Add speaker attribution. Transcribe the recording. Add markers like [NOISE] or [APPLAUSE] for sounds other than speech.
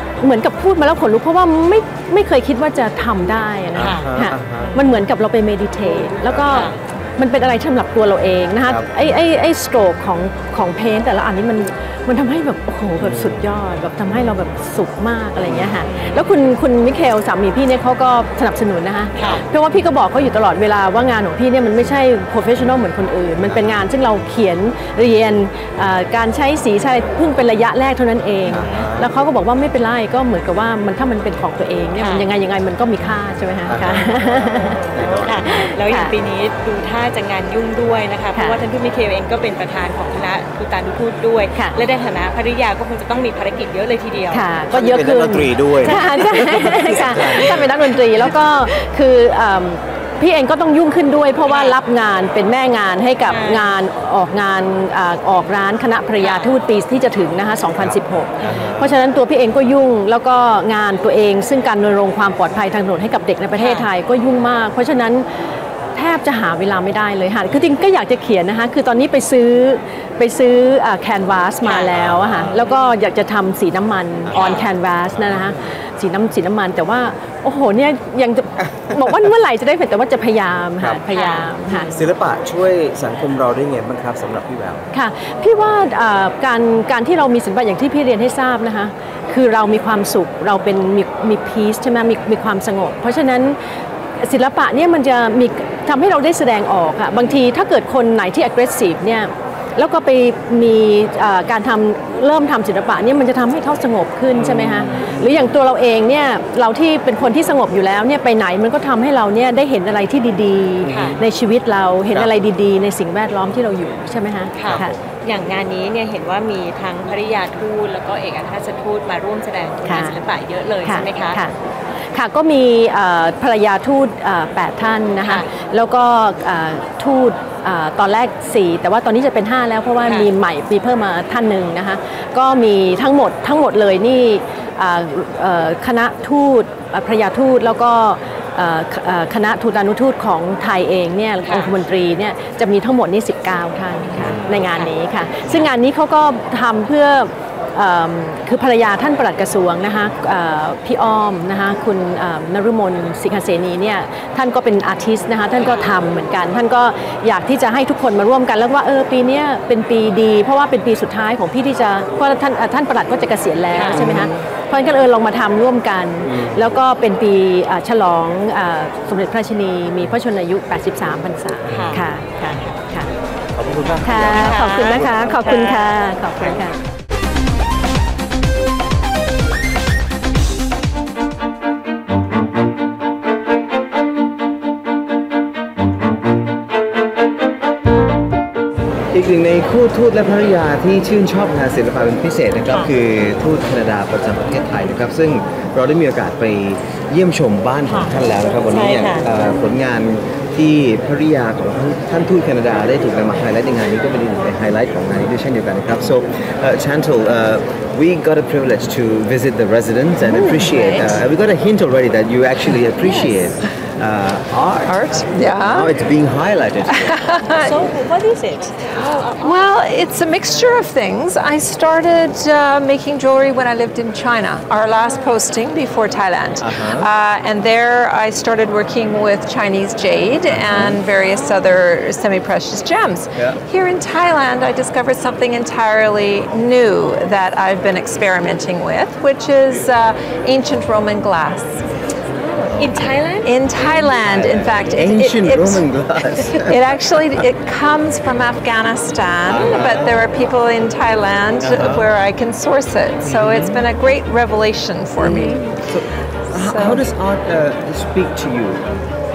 Speaker 1: เหมือนกับพูดมาแล้วขนลุกเพราะว่าไม่ไม่เคยคิดว่าจะทำได้อะนะ
Speaker 2: ค่ะ
Speaker 1: ค่ะ
Speaker 3: อ่าฮะ
Speaker 1: มันเหมือนกับเราไปเมดิเทตแล้วก็
Speaker 2: ค่ะ
Speaker 1: มันเป็นอะไรสำหรับตัวเราเองนะคะ
Speaker 3: ครับ
Speaker 1: ไอ้ไอ้ไอ้สโตรกของของเพนแต่ละอันนี้มันมันทำให้แบบโอ้โหแบบสุดยอดแบบทำให้เราแบบสุขมากอะไรเงี้ยค่ะแล้วคุณคุณมิเคลสามีพี่เนี่ยเขาก็สนับสนุนนะคะ
Speaker 2: ค่ะ
Speaker 1: เพราะว่าพี่ก็บอกเขาอยู่ตลอดเวลาว่างานของพี่เนี่ยมันไม่ใช่ professional เหมือนคนอื่น มันเป็นงานซึ่งเราเขียนเรียนเอ่อการใช้สีใช้อะไรเพิ่งเป็นระยะแรกเท่านั้นเอง แล้วเขาก็บอกว่าไม่เป็นไรก็เหมือนกับว่ามันถ้ามันเป็นของตัวเองเนี่ยมันยังไงยังไงมันก็มีค่าใช่ไหมคะ ค่ะ
Speaker 2: ค่ะ แล้วอย่าง
Speaker 1: ค่ะ
Speaker 2: ปีนี้ดูท่าจะงานยุ่งด้วยนะคะ เพราะว่าท่านทูตมิเคลเองก็เป็นประธานของคณะทูตานุทูตด้วย
Speaker 1: ค่ะ
Speaker 2: และในฐานะภริยาก็คงจะต้องมีภารกิจเยอะเลยทีเดียว
Speaker 1: ค่ะก็เยอะ
Speaker 3: เป็น
Speaker 1: ขึ้
Speaker 3: นัก
Speaker 1: น
Speaker 3: ดนตรีด้วย
Speaker 1: ค่ะใช่ค่ะถ้าเป็นนักดนตรีแล้วก็คือเอิ่ม พี่เองก็ต้องยุ่งขึ้นด้วย เพราะว่ารับงานเป็นแม่งานให้กับ
Speaker 2: ค่ะ
Speaker 1: งานออกงานอ่าออกร้านคณะภรรยาทูตปีที่จะถึงนะคะ 2016 เพราะฉะนั้นตัวพี่เองก็ยุ่งแล้วก็งานตัวเอง ซึ่งการรณรงค์ความปลอดภัยทางถนนให้กับเด็กในประเทศไทยก็ยุ่งมาก เพราะฉะนั้นแทบจะหาเวลาไม่ได้เลยค่ะ คือจริงก็อยากจะเขียนนะคะ คือตอนนี้ไปซื้อไปซื้อแคนวาสมาแล้วอะค่ะ แล้วก็อยากจะทำสีน้ำมันออนแคนวาสนะนะคะ สีน้ำสีน้ำมัน แต่ว่าโอ้โหเนี่ยยังจะบอกว่าเมื่อไหร่จะได้เสร็จแต่ว่าจะพยายาม
Speaker 3: ครั
Speaker 1: ค่ะ
Speaker 3: บ
Speaker 1: พยายามค่ะ
Speaker 3: ศิลปะช่วยสังคมเราได้ไงบ้างครับสำหรับพี่แวว
Speaker 1: ค่ะพี่ว่าเอ่อการการที่เรามีศิลปะอย่างที่พี่เรียนให้ทราบนะคะคือเรามีความสุขเราเป็นมีมีพีซใช่ไหมมีมีความสงบ เพราะฉะนั้นศิลปะเนี่ยมันจะมีทำให้เราได้แสดงออกอะบางทีถ้าเกิดคนไหนที่ aggressive เนี่ย แล้วก็ไปมีเอ่อการทำเริ่มทำศิลปะเนี่ยมันจะทำให้เขาสงบขึ้นใช่ไหมคะหรืออย่างตัวเราเองเนี่ยเราที่เป็นคนที่สงบอยู่แล้วเนี่ยไปไหนมันก็ทำให้เราเนี่ยได้เห็นอะไรที่ดี
Speaker 2: ค่ะ
Speaker 1: ๆในชีวิตเราเห็น
Speaker 3: ครับ
Speaker 1: อะไรดีๆ ในสิ่งแวดล้อมที่เราอยู่ใช่ไหมคะ
Speaker 2: ค่ะอย่างงานนี้เนี่ยเห็นว่ามีทั้งภริยาทูตแล้วก็เอกอัครราชทูตมาร่วมแสดงผลงาน
Speaker 1: ค่ะ
Speaker 2: ศิลปะเยอะเลยใช่ไหมคะ
Speaker 1: ค่ะค่ะก็มีเอ่อภรรยาทูตเอ่อแปดท่านนะคะ
Speaker 2: ค่ะ
Speaker 1: แล้วก็เอ่อทูตเอ่อ ตอนแรก 4 แต่ว่าตอนนี้จะเป็น 5 แล้วเพราะว่า
Speaker 2: ค่ะ
Speaker 1: มีใหม่มีเพิ่มมาท่านหนึ่งนะคะก็มีทั้งหมดทั้งหมดเลยนี่เอ่อเอ่อคณะทูตเอ่อภรรยาทูตแล้วก็เอ่อเอ่อคณะทูตานุทูตของไทยเองเนี่ย
Speaker 2: ค่ะ
Speaker 1: องคมนตรีเนี่ยจะมีทั้งหมดนี่19 ท่านค่ะในงานนี้ค่ะ ซึ่งงานนี้เขาก็ทำเพื่อเอิ่ม คือภรรยาท่านปลัดกระทรวงนะคะเอ่อพี่อ้อมนะคะคุณเอิ่มนรุมนสิงหเสนีเนี่ยท่านก็เป็นอาร์ติสนะคะท่านก็ทำเหมือนกัน ท่านก็อยากที่จะให้ทุกคนมาร่วมกัน แล้วว่าเออปีเนี้ยเป็นปีดี เพราะว่าเป็นปีสุดท้ายของพี่ที่จะเพราะท่านเอ่อท่านปลัดก็จะเกษียณแล้วใช่ไหมคะเพราะฉะนั้นก็เลยลองมาทำร่วมกัน แล้วก็เป็นปีอ่าฉลองอ่าสมเด็จพระราชินี มีพระชนมายุ 83 พรรษา
Speaker 2: ค่ะ
Speaker 1: ค่ะค่ะค่ะ
Speaker 3: ขอบคุณมาก
Speaker 1: ค่ะ ขอบคุณนะคะ ขอบคุณค่ะ ขอบคุณค่ะ
Speaker 3: หนึ่งในคู่ทูตและภรรยาที่ชื่นชอบงานศิลปะเป็นพิเศษนะครับ
Speaker 2: ค่ะ
Speaker 3: คือทูตแคนาดาประจำประเทศไทยนะครับ ซึ่งเราได้มีโอกาสไปเยี่ยมชมบ้านของท่านแล้วนะครับวันนี้เนี่ย
Speaker 2: ใช่ค่ะ
Speaker 3: เอ่อผลงานที่ภรรยาของท่านทูตแคนาดาได้ถูกนำมาไฮไลท์ในงานนี้ก็เป็นหนึ่งในไฮไลท์ของงานนี้ด้วยเช่นเดียวกันนะครับ so uh, Chantal uh, we got a privilege to visit the residence and appreciate uh, we got a hint already that you actually appreciate uh, art
Speaker 4: Art,
Speaker 3: now it's being highlighted [LAUGHS]
Speaker 2: so what is it
Speaker 4: Well, it's a mixture of things. I started uh, making jewelry when I lived in China, our last posting before Thailand. Uh, and there I started working with Chinese jade and various other semi precious gems.
Speaker 3: Yeah.
Speaker 4: Here in Thailand, I discovered something entirely new that I've been experimenting with, which is uh, ancient Roman glass.
Speaker 2: In Thailand
Speaker 4: In Thailand, in fact, it- it-
Speaker 3: ancient
Speaker 4: it's-
Speaker 3: Roman glass [LAUGHS]
Speaker 4: it actually it comes from Afghanistan, but there are people in Thailand uh-huh. where I can source it. So mm-hmm. it's been a great revelation for me. Mm-hmm.
Speaker 3: How, how does art uh, speak to you?